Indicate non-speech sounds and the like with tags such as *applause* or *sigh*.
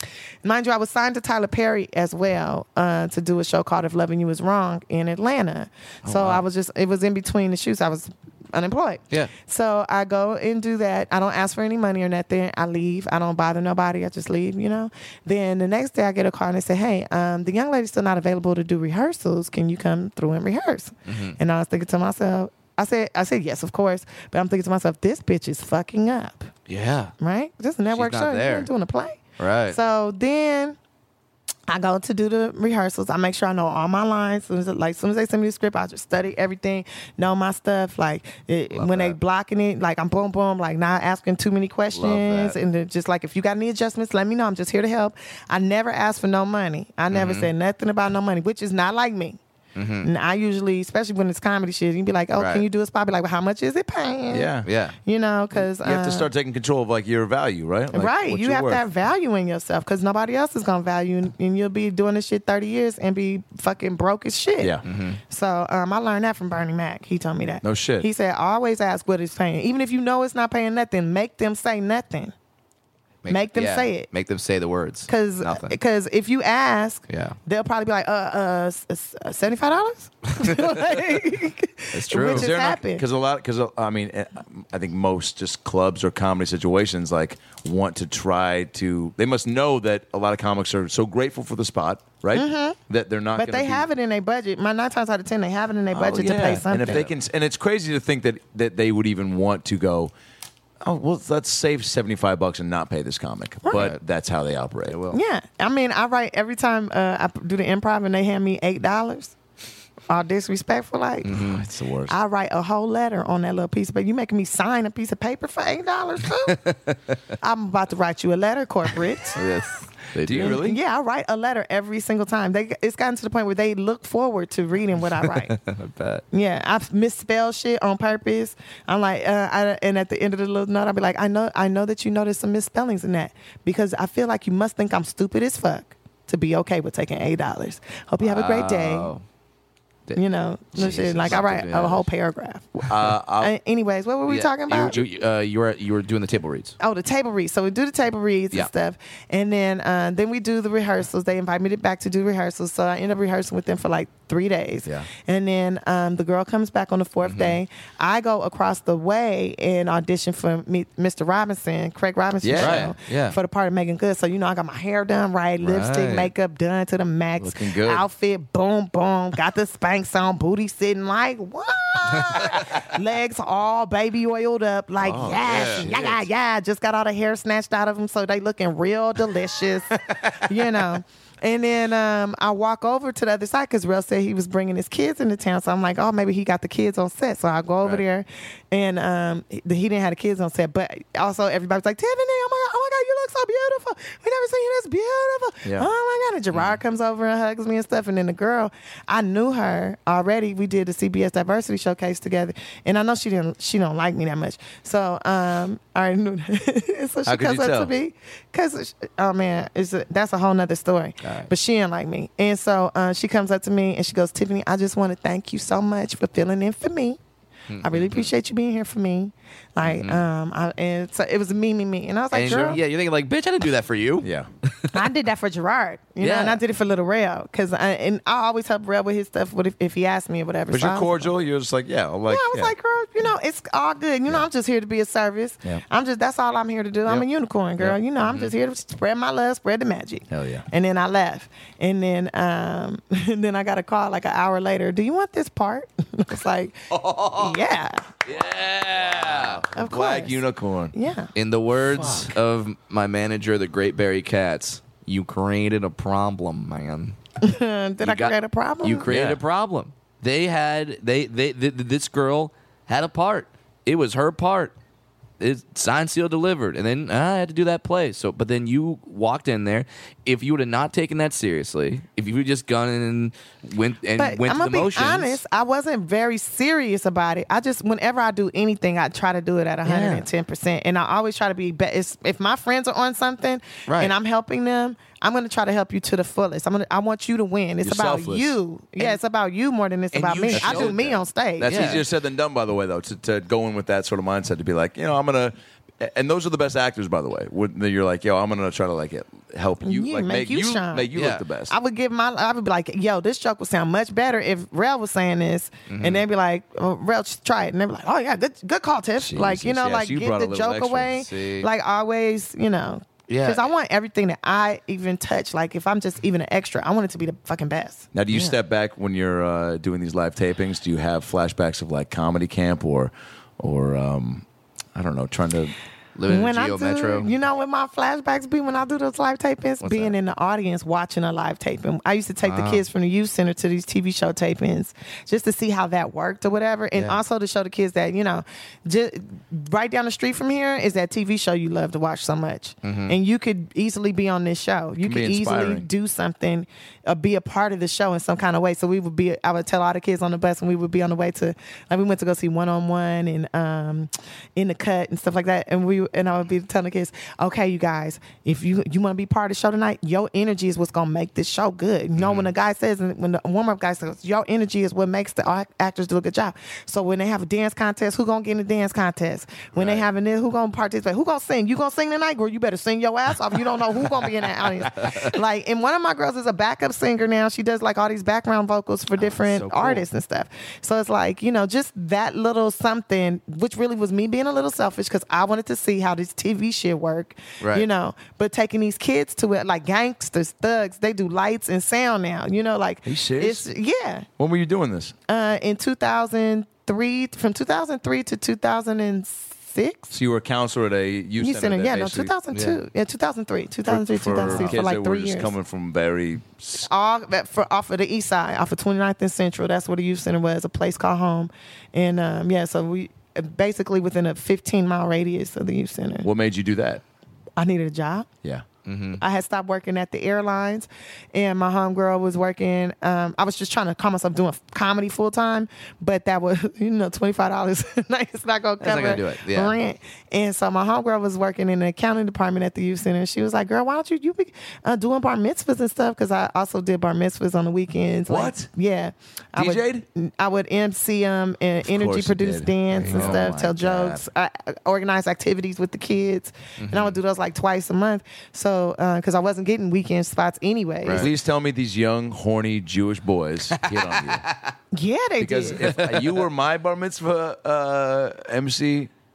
Mind you, I was signed to Tyler Perry as well uh, to do a show called If Loving You Is Wrong in Atlanta, so I was just it was in between the shoots, I was unemployed. Yeah. So I go and do that. I don't ask for any money or nothing. I leave. I don't bother nobody. I just leave, you know. Then the next day I get a call and they say, Hey, um, the young lady's still not available to do rehearsals. Can you come through and rehearse? And I was thinking to myself, I said, I said, yes, of course. But I'm thinking to myself, this bitch is fucking up, Yeah. right? This is a network not show. there. You ain't doing a play. Right. So then I go to do the rehearsals. I make sure I know all my lines. Soon as, like, soon as they send me the script, I just study everything, know my stuff. Like it, when they blocking it, like I'm boom boom, like not asking too many questions, and then just like if you got any adjustments, let me know. I'm just here to help. I never ask for no money. I never Mm-hmm. said nothing about no money, which is not like me. And I usually, especially when it's comedy shit, you be like, "Oh, Right. can you do a spot?" Be like, well, "How much is it paying?" Yeah. Yeah. you know, because You have to start taking control of like your value, right? Like, uh, right. what You you're have worth. to have value in yourself because nobody else is going to value you. And you'll be doing this shit 30 years and be fucking broke as shit. Yeah. So um, I learned that from Bernie Mac. He told me that. No shit. He said, always ask what it's paying. Even if you know it's not paying nothing, make them say nothing. Make them yeah. say it. uh, Make them say the words. Because nothing. if you ask, Yeah. they'll probably be like, uh, uh, s- s- *laughs* uh, *laughs* $75? Like, It's true. Which is They're not happened. because a lot because I mean eh, I think most just clubs or comedy situations like want to try to they must know that a lot of comics are so grateful for the spot right that they're not Mm-hmm. Oh, but they have it in their budget. My nine times out of ten, they have it in their budget to pay something. and if they can and it's crazy to think that that they would even want to go oh well let's save seventy five bucks and not pay this comic but that's how they operate well Yeah, I mean, I write every time uh, I p- do the improv, and they hand me eight dollars. All disrespectful, like Mm-hmm. it's the worst I write a whole letter on that little piece of paper. You making me sign a piece of paper for eight dollars too? I'm about to write you a letter, corporate. *laughs* yes. They Do you really? Yeah, I write a letter every single time. They it's gotten to the point where they look forward to reading what I write. I bet. Yeah, I misspell shit on purpose. I'm like, uh, I, and at the end of the little note, I'll be like, I know, I know that you noticed some misspellings in that because I feel like you must think I'm stupid as fuck to be okay with taking eight dollars. Hope you have a great day. Wow. You know, no shit. Jesus, Like I write a stupid whole ass. paragraph. uh, I'll- Uh, *laughs* anyways, what were we Yeah, talking about? You, you, uh, you were you were doing the table reads. Oh, the table reads. So we do the table reads Yeah. and stuff, and then uh, then we do the rehearsals. They invite me to- back to do rehearsals, so I end up rehearsing with them for like three days. Yeah. Mm-hmm. And then um, the girl comes back on the 4th day. I go across the way and audition for me, Mr. Robinson, Craig Robinson Yeah. show Right. Yeah. for the part of Megan Good. So you know I got my hair done right, lipstick, Right. makeup done to the max, Looking good. outfit, boom, boom, got the spanks on, booty sitting like what? Legs all baby oiled up, like yes, yeah, yeah, yeah. Just got all the hair snatched out of them, so they looking real delicious, you know. And then um, I walk over to the other side because Rel said he was bringing his kids into town. So I'm like, oh, maybe he got the kids on set. So I go over Right. there, and um, he he didn't have the kids on set. But also everybody's like, Tiffany, oh my god, oh my god, you look so beautiful. We never seen you this beautiful. Yeah. Oh my god. And Gerard Mm-hmm. comes over and hugs me and stuff. And then the girl, I knew her already. We did the CBS Diversity Showcase together, and I know she didn't. She don't like me that much. So um, I already knew that. *laughs* so she How could you comes up tell? to me because oh man, it's a, that's a whole nother story. But she didn't like me, and so uh, she comes up to me and she goes, Tiffany, I just want to thank you so much for filling in for me. I Mm-hmm. really appreciate you being here for me. Like, um, I, and so it was me, me, me, and I was like, And girl, yeah, you're thinking like, bitch, I didn't do that for you. Yeah. I did that for Gerard, you know, Yeah. and I did it for Little Rail because I and I always help Rail with his stuff. What if, if he asked me or whatever? But So you're I was like- cordial. You're just like, yeah, I'll like, yeah, I was like, girl, you know, it's all good. You know, I'm just here to be a service. Yeah. I'm just that's all I'm here to do. I'm a Yep. unicorn, girl. Yep. Mm-hmm. You know, I'm just here to spread my love, spread the magic. Hell yeah. And then I left. And then um *laughs* and then I got a call like an hour later. Do you want this part? *laughs* *laughs* it's like Yeah. Yeah. Of black course. unicorn. yeah. *laughs* In the words of my manager, the Great Barry Katz, you created a problem, man. Did You I got- create a problem? You created Yeah. a problem. They had they they th- th- this girl had a part. It was her part. It's signed, sealed, delivered, and then ah, I had to do that play. So, but then you walked in there. If you would have not taken that seriously, if you would just gone in and went and but went I'm to gonna the be motions, honest. I wasn't very serious about it. I just whenever I do anything, I try to do it at 110 percent, and I always try to be. Be- it's- if my friends are on something Right. and I'm helping them, I'm gonna try to help you to the fullest. I'm gonna. I want you to win. It's You're about selfless. you. Yeah, it's about you more than it's and about you me. I showed do me that. on stage. That's Yeah. easier said than done, by the way, though, to, to go in with that sort of mindset to be like, you know, I'm going to. And those are the best actors, by the way. When you're like, yo, I'm gonna try to like it, help you, Yeah, like make you shine. make you Yeah. look the best. I would give my. I would be like, "Yo, this joke would sound much better if Rel was saying this," Mm-hmm. and they'd be like, oh, "Rel, just try it," and they'd be like, "Oh yeah, good, good call, Tiff." like you Jesus, know, yes, like you get brought a the little joke extra. away. See? Like always, you know. Yeah. Because I want everything that I even touch. Like if I'm just even an extra, I want it to be the fucking best. Now, do you step back when you're uh, doing these live tapings? Do you have flashbacks of like comedy camp or, or um, I don't know, trying to? living in when the I Geo do, Metro. you know, when my flashbacks be when I do those live tapings, being in the audience watching a live taping. I used to take Ah. the kids from the youth center to these TV show tapings just to see how that worked or whatever, and also to show the kids that you know, just right down the street from here is that TV show you love to watch so much, Mm-hmm. and you could easily be on this show. You can be could easily inspiring. do something, uh, be a part of the show in some kind of way. So we would be. I would tell all the kids on the bus, and we would be on the way to. Like we went to go see One on One and um, in the cut and stuff like that. And we and I would be telling the kids, okay, you guys, if you you want to be part of the show tonight, your energy is what's gonna make this show good. You know when the guy says and when the warm up guy says, your energy is what makes the act- actors do a good job. So when they have a dance contest, who gonna get in the dance contest? When they have an who gonna participate? Who gonna sing? You gonna sing tonight, girl? You better sing your ass off. You don't know who gonna be in *laughs* that audience. like, and one of my girls is a backup singer now. She does like all these background vocals for different Oh, so cool. artists and stuff. So it's like you know, just that little something, which really was me being a little selfish because I wanted to see how this TV shit work. Right. You know, but taking these kids to it, like gangsters, thugs, they do lights and sound now. You know, like you serious? it's- yeah When were you doing this? uh, in 2003, from 2003 to 2006. So you were a counselor at a youth You center. said, that yeah, no, basically- 2002, yeah, 2003, 2003, for 2006, kids for, that like were three just years. coming from very s- All that for off of the east side, off of 29th and Central. That's where the youth center was, a place called home, and um, yeah, so we basically within a 15 mile radius of the youth center. what made you do that? I needed a job. Yeah. Mm-hmm. I had stopped working at the airlines, and my homegirl was working. Um, I was just trying to call myself doing comedy full time, but that was *laughs* you know twenty five dollars. it's not gonna not cover gonna do it, yeah. rent. And so my homegirl was working in the accounting department at the youth center. She was like, "Girl, why don't you you be uh, doing bar mitzvahs and stuff?" Because I also did bar mitzvahs on the weekends. Like, What? yeah, I DJ'd? would I would MC them and energy course you produce did. dance and Oh stuff, my tell God. jokes, I I organized activities with the kids, and Mm-hmm. I would do those like twice a month. So because I wasn't getting weekend spots anyways. Please tell me these young, horny Jewish *laughs* boys hit on you. Yeah, they Because did. if you were my bar mitzvah uh, MC,